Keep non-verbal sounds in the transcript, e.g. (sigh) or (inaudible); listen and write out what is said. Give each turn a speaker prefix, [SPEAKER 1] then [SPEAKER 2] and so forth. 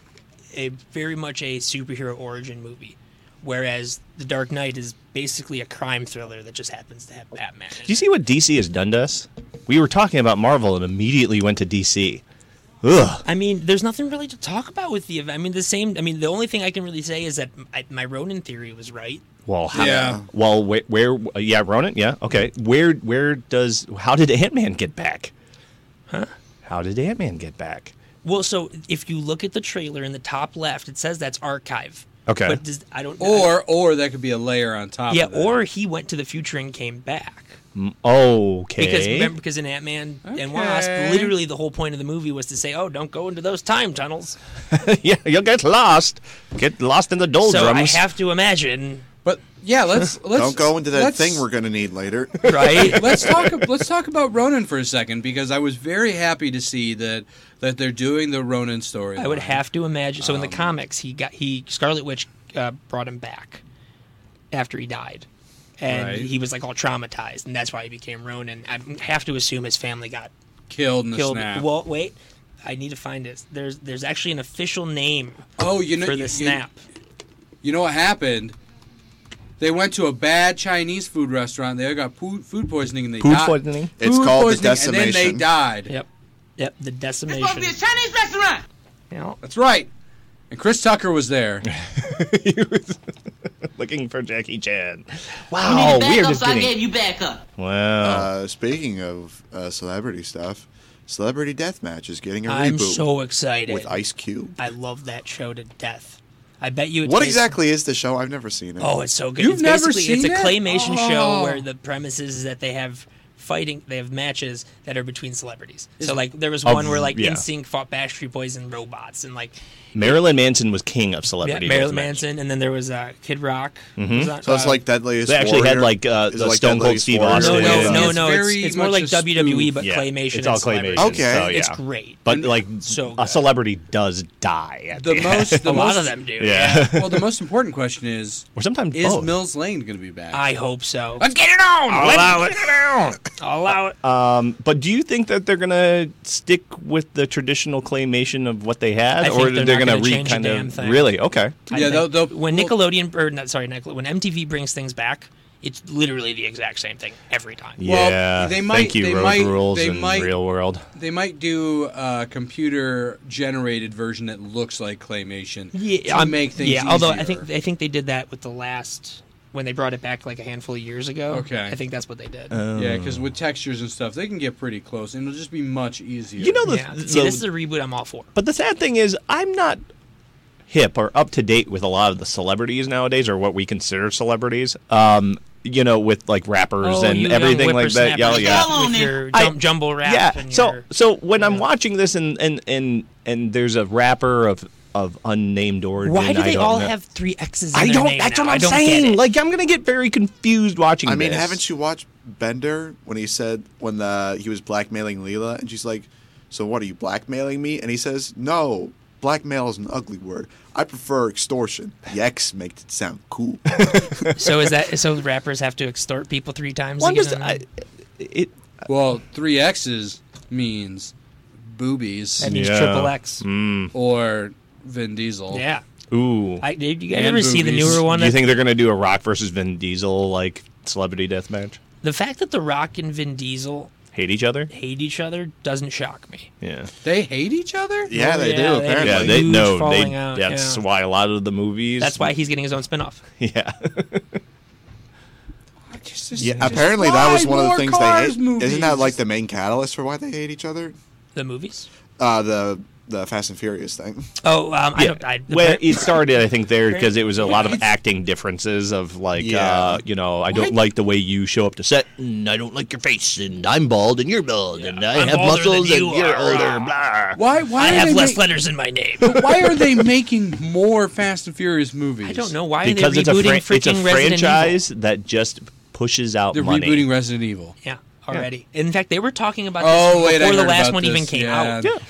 [SPEAKER 1] a very much a superhero origin movie, whereas The Dark Knight is basically a crime thriller that just happens to have Batman. in
[SPEAKER 2] Do you see what DC has done to us? We were talking about Marvel and immediately went to DC. Ugh.
[SPEAKER 1] I mean, there's nothing really to talk about with the event. I mean, the same. I mean, the only thing I can really say is that I, my Ronin theory was right.
[SPEAKER 2] Well, how,
[SPEAKER 3] Yeah.
[SPEAKER 2] Well, where, where? Yeah, Ronan. Yeah. Okay. Where? Where does? How did Ant Man get back? Huh? How did Ant Man get back?
[SPEAKER 1] Well, so if you look at the trailer in the top left, it says that's archive.
[SPEAKER 2] Okay.
[SPEAKER 1] But does, I don't.
[SPEAKER 3] Or or that could be a layer on top.
[SPEAKER 1] yeah,
[SPEAKER 3] of that.
[SPEAKER 1] or he went to the future and came back.
[SPEAKER 2] Okay. (laughs)
[SPEAKER 1] Because remember, because in Ant Man and Wasp,
[SPEAKER 3] Okay.
[SPEAKER 1] literally the whole point of the movie was to say, "Oh, don't go into those time tunnels."
[SPEAKER 2] yeah, you'll get lost. Get lost in the
[SPEAKER 3] Oh,
[SPEAKER 2] doldrums.
[SPEAKER 1] so I have
[SPEAKER 3] (laughs)
[SPEAKER 1] to imagine,
[SPEAKER 3] But yeah,
[SPEAKER 1] (laughs)
[SPEAKER 3] let's let's
[SPEAKER 4] don't go into that
[SPEAKER 3] let's-
[SPEAKER 4] thing we're going to need later.
[SPEAKER 1] right?
[SPEAKER 3] let's talk. Let's talk about Ronan for a second because I was very happy to see that that they're doing the Ronan story.
[SPEAKER 1] I would have to imagine. So in
[SPEAKER 3] Um,
[SPEAKER 1] the comics, he got he Scarlet Witch uh, brought him back after he died, and
[SPEAKER 3] Right.
[SPEAKER 1] he was like all traumatized, and that's why he became Ronin. I have to assume his family got
[SPEAKER 3] killed in the
[SPEAKER 1] killed.
[SPEAKER 3] snap.
[SPEAKER 1] Well, wait, I need to find it. There's there's actually an official name
[SPEAKER 3] oh, you know
[SPEAKER 1] for the
[SPEAKER 3] you-
[SPEAKER 1] snap.
[SPEAKER 3] You know what happened? They went to a bad Chinese food restaurant. They got food, food poisoning and they
[SPEAKER 2] Food
[SPEAKER 3] died.
[SPEAKER 2] poisoning?
[SPEAKER 4] It's called the
[SPEAKER 3] And then they
[SPEAKER 4] decimation.
[SPEAKER 3] died.
[SPEAKER 1] Yep, yep, the decimation.
[SPEAKER 5] supposed to be a Chinese restaurant.
[SPEAKER 1] Yeah.
[SPEAKER 3] That's right. And Chris Tucker was
[SPEAKER 1] (laughs)
[SPEAKER 3] there.
[SPEAKER 2] (laughs) looking for Jackie Chan.
[SPEAKER 5] You
[SPEAKER 4] Oh,
[SPEAKER 5] need
[SPEAKER 2] Wow,
[SPEAKER 5] to back
[SPEAKER 2] we are
[SPEAKER 5] up,
[SPEAKER 2] just
[SPEAKER 5] so I gave
[SPEAKER 2] getting.
[SPEAKER 5] you back up.
[SPEAKER 2] Wow.
[SPEAKER 4] Uh, speaking of uh, celebrity stuff, Celebrity Deathmatch is getting a
[SPEAKER 1] I'm
[SPEAKER 4] reboot
[SPEAKER 1] so excited.
[SPEAKER 4] with Ice Cube.
[SPEAKER 1] I love that show to death. I bet you. It's
[SPEAKER 4] What
[SPEAKER 1] based-
[SPEAKER 4] exactly is the show? I've never seen it.
[SPEAKER 1] Oh, it's so good.
[SPEAKER 3] You've
[SPEAKER 1] it's
[SPEAKER 3] never
[SPEAKER 1] basically,
[SPEAKER 3] seen
[SPEAKER 1] It's
[SPEAKER 3] it?
[SPEAKER 1] a claymation
[SPEAKER 3] Oh.
[SPEAKER 1] show where the premise is that they have fighting, they have matches that are between celebrities. So like there was
[SPEAKER 2] Of-
[SPEAKER 1] one where like
[SPEAKER 2] yeah.
[SPEAKER 1] NSYNC fought Backstreet Boys and robots, and like
[SPEAKER 2] Marilyn Manson was king of
[SPEAKER 1] yeah,
[SPEAKER 2] celebrity.
[SPEAKER 1] Marilyn
[SPEAKER 2] deathmatch.
[SPEAKER 1] Manson, and then there was uh, Kid Rock. Was that-
[SPEAKER 4] so it's
[SPEAKER 1] uh,
[SPEAKER 4] like Deadliest.
[SPEAKER 2] They actually had,
[SPEAKER 4] Warrior?
[SPEAKER 2] like, uh,
[SPEAKER 4] Is it
[SPEAKER 2] the Stone
[SPEAKER 4] Deadliest
[SPEAKER 2] Cold Steve
[SPEAKER 4] Warrior?
[SPEAKER 2] Austin.
[SPEAKER 1] no, no,
[SPEAKER 3] Yeah.
[SPEAKER 1] no,
[SPEAKER 3] It's
[SPEAKER 1] no. It's,
[SPEAKER 3] very
[SPEAKER 1] it's more
[SPEAKER 3] much
[SPEAKER 1] like
[SPEAKER 3] a
[SPEAKER 1] WWE,
[SPEAKER 3] spoof.
[SPEAKER 1] but
[SPEAKER 2] Yeah,
[SPEAKER 1] claymation.
[SPEAKER 2] It's all
[SPEAKER 1] and celebrity.
[SPEAKER 2] claymation.
[SPEAKER 4] Okay.
[SPEAKER 2] so, yeah.
[SPEAKER 1] It's great.
[SPEAKER 2] But like,
[SPEAKER 1] so
[SPEAKER 2] a
[SPEAKER 1] good.
[SPEAKER 2] celebrity does die. At
[SPEAKER 3] The
[SPEAKER 2] the end.
[SPEAKER 3] most, the
[SPEAKER 1] A lot
[SPEAKER 3] most-
[SPEAKER 1] of them do.
[SPEAKER 2] Yeah.
[SPEAKER 3] Well, the most important question
[SPEAKER 1] (laughs)
[SPEAKER 3] is:
[SPEAKER 2] (laughs) or sometimes
[SPEAKER 3] Is
[SPEAKER 2] both.
[SPEAKER 3] Mills Lane going to be back?
[SPEAKER 1] I hope so.
[SPEAKER 3] Let's get it on.
[SPEAKER 2] I'll allow it.
[SPEAKER 1] I'll allow it.
[SPEAKER 2] But do you think that they're gonna stick with the traditional claymation of what they had,
[SPEAKER 1] I think
[SPEAKER 2] or
[SPEAKER 1] they're
[SPEAKER 2] they're
[SPEAKER 1] not
[SPEAKER 2] gonna,
[SPEAKER 1] gonna
[SPEAKER 2] re
[SPEAKER 1] change a
[SPEAKER 2] kind
[SPEAKER 1] damn
[SPEAKER 2] of
[SPEAKER 1] thing.
[SPEAKER 2] really? Okay,
[SPEAKER 1] I
[SPEAKER 3] Yeah,
[SPEAKER 1] think.
[SPEAKER 3] they'll- they'll-
[SPEAKER 1] when
[SPEAKER 3] well-
[SPEAKER 1] Nickelodeon or not sorry, Nickel, when MTV brings things back, it's literally the exact same thing every time.
[SPEAKER 3] Well,
[SPEAKER 2] yeah.
[SPEAKER 3] they might-
[SPEAKER 2] Thank you,
[SPEAKER 3] they
[SPEAKER 2] Road
[SPEAKER 3] might-
[SPEAKER 2] Rules
[SPEAKER 3] they
[SPEAKER 2] and
[SPEAKER 3] might-
[SPEAKER 2] Real World.
[SPEAKER 3] They might do a computer-generated version that looks like claymation to
[SPEAKER 1] I'm-
[SPEAKER 3] make things.
[SPEAKER 1] Yeah, although I
[SPEAKER 3] easier.
[SPEAKER 1] think I think they did that with the last when they brought it back like a handful of years ago.
[SPEAKER 3] Okay. Uh,
[SPEAKER 1] I think that's what they did.
[SPEAKER 3] yeah, because with textures and stuff, they can get pretty close, and it'll just be much easier.
[SPEAKER 2] You know the,
[SPEAKER 1] yeah.
[SPEAKER 2] the
[SPEAKER 1] See, this is a reboot I'm all for.
[SPEAKER 2] But the sad thing is, I'm not hip or up to date with a lot of the celebrities nowadays, or what we consider celebrities. Um, you know, with like
[SPEAKER 1] Oh,
[SPEAKER 2] rappers and everything like that. Yeah, yeah.
[SPEAKER 5] Come on
[SPEAKER 1] With
[SPEAKER 5] in.
[SPEAKER 1] your
[SPEAKER 2] I-
[SPEAKER 1] jum- jumble rap.
[SPEAKER 2] yeah.
[SPEAKER 1] And
[SPEAKER 2] So
[SPEAKER 1] your,
[SPEAKER 2] so when I'm watching this and and and and there's a rapper of of unnamed origin.
[SPEAKER 1] why do
[SPEAKER 2] I
[SPEAKER 1] they
[SPEAKER 2] don't
[SPEAKER 1] all
[SPEAKER 2] know.
[SPEAKER 1] have three X's? In
[SPEAKER 2] I
[SPEAKER 1] their
[SPEAKER 2] don't.
[SPEAKER 1] name
[SPEAKER 2] That's
[SPEAKER 1] now?
[SPEAKER 2] what
[SPEAKER 1] I
[SPEAKER 2] I'm
[SPEAKER 1] don't Get
[SPEAKER 2] saying.
[SPEAKER 1] it. (laughs)
[SPEAKER 2] Like I'm gonna get very confused watching.
[SPEAKER 4] I mean,
[SPEAKER 2] this.
[SPEAKER 4] haven't you watched Bender when he said when the he was blackmailing Leela and she's like, "So what are you blackmailing me?" And he says, "No, blackmail is an ugly word. I prefer extortion. The X makes it sound
[SPEAKER 1] (laughs)
[SPEAKER 4] cool."
[SPEAKER 1] so is that so? Rappers have to extort people three times.
[SPEAKER 2] Well,
[SPEAKER 1] to get
[SPEAKER 2] I'm just,
[SPEAKER 1] in?
[SPEAKER 2] I, it,
[SPEAKER 3] Well, three X's means boobies
[SPEAKER 1] that means
[SPEAKER 2] Yeah.
[SPEAKER 1] triple X.
[SPEAKER 3] Mm. or Vin Diesel.
[SPEAKER 1] Yeah.
[SPEAKER 2] ooh.
[SPEAKER 1] I did. You guys
[SPEAKER 3] And
[SPEAKER 1] ever see the
[SPEAKER 3] movies.
[SPEAKER 1] newer one?
[SPEAKER 2] do you think they're gonna do a Rock versus Vin Diesel like celebrity death match?
[SPEAKER 1] the fact that The Rock and Vin Diesel
[SPEAKER 2] Hate each other?
[SPEAKER 1] hate each other doesn't shock me.
[SPEAKER 2] Yeah.
[SPEAKER 3] They hate each other?
[SPEAKER 4] yeah, they
[SPEAKER 1] Yeah, they
[SPEAKER 4] do
[SPEAKER 1] do.
[SPEAKER 4] apparently.
[SPEAKER 2] Yeah,
[SPEAKER 1] Like
[SPEAKER 2] they
[SPEAKER 1] huge
[SPEAKER 2] no,
[SPEAKER 1] falling
[SPEAKER 2] they.
[SPEAKER 1] out,
[SPEAKER 2] that's
[SPEAKER 1] yeah.
[SPEAKER 2] why a lot of the movies.
[SPEAKER 1] That's why he's getting his own spinoff.
[SPEAKER 2] (laughs) Yeah,
[SPEAKER 3] Just- just-
[SPEAKER 4] Yeah,
[SPEAKER 3] just
[SPEAKER 4] apparently that was
[SPEAKER 3] why
[SPEAKER 4] one of the
[SPEAKER 3] more
[SPEAKER 4] things
[SPEAKER 3] Cars
[SPEAKER 4] they hate. Isn't that
[SPEAKER 3] movies?
[SPEAKER 4] like the main catalyst for why they hate each other?
[SPEAKER 1] The movies.
[SPEAKER 4] Uh, the the Fast and Furious thing.
[SPEAKER 1] Oh, um, I don't. I,
[SPEAKER 2] well, it started, I
[SPEAKER 1] (laughs)
[SPEAKER 2] think, there because it was a lot of
[SPEAKER 3] It's-
[SPEAKER 2] acting differences of like,
[SPEAKER 4] Yeah.
[SPEAKER 2] uh, you know, I don't like the way you show up to set, and I don't like your face, and I'm bald, and you're bald, and I
[SPEAKER 1] I'm
[SPEAKER 2] have
[SPEAKER 1] older than
[SPEAKER 2] muscles, and
[SPEAKER 1] you
[SPEAKER 2] you're
[SPEAKER 1] are,
[SPEAKER 2] older,
[SPEAKER 1] ah.
[SPEAKER 2] blah.
[SPEAKER 3] Why why
[SPEAKER 1] I
[SPEAKER 3] are
[SPEAKER 1] have
[SPEAKER 3] they
[SPEAKER 1] less
[SPEAKER 3] ma-
[SPEAKER 1] letters in my name. (laughs)
[SPEAKER 3] why are they (laughs) making more Fast and Furious movies?
[SPEAKER 1] I don't know why
[SPEAKER 2] Because
[SPEAKER 1] are
[SPEAKER 2] it's
[SPEAKER 1] they
[SPEAKER 2] a,
[SPEAKER 1] rebooting
[SPEAKER 2] fran-
[SPEAKER 1] freaking
[SPEAKER 2] it's a
[SPEAKER 1] Resident Evil.
[SPEAKER 2] franchise that just pushes out
[SPEAKER 3] They're
[SPEAKER 2] money.
[SPEAKER 3] rebooting Resident Evil.
[SPEAKER 1] Yeah, already. In fact, they were talking about this
[SPEAKER 3] Oh, wait, I
[SPEAKER 1] before the
[SPEAKER 3] heard
[SPEAKER 1] last
[SPEAKER 3] about
[SPEAKER 1] one even
[SPEAKER 3] this,
[SPEAKER 1] came
[SPEAKER 3] yeah.
[SPEAKER 1] out.
[SPEAKER 3] Yeah.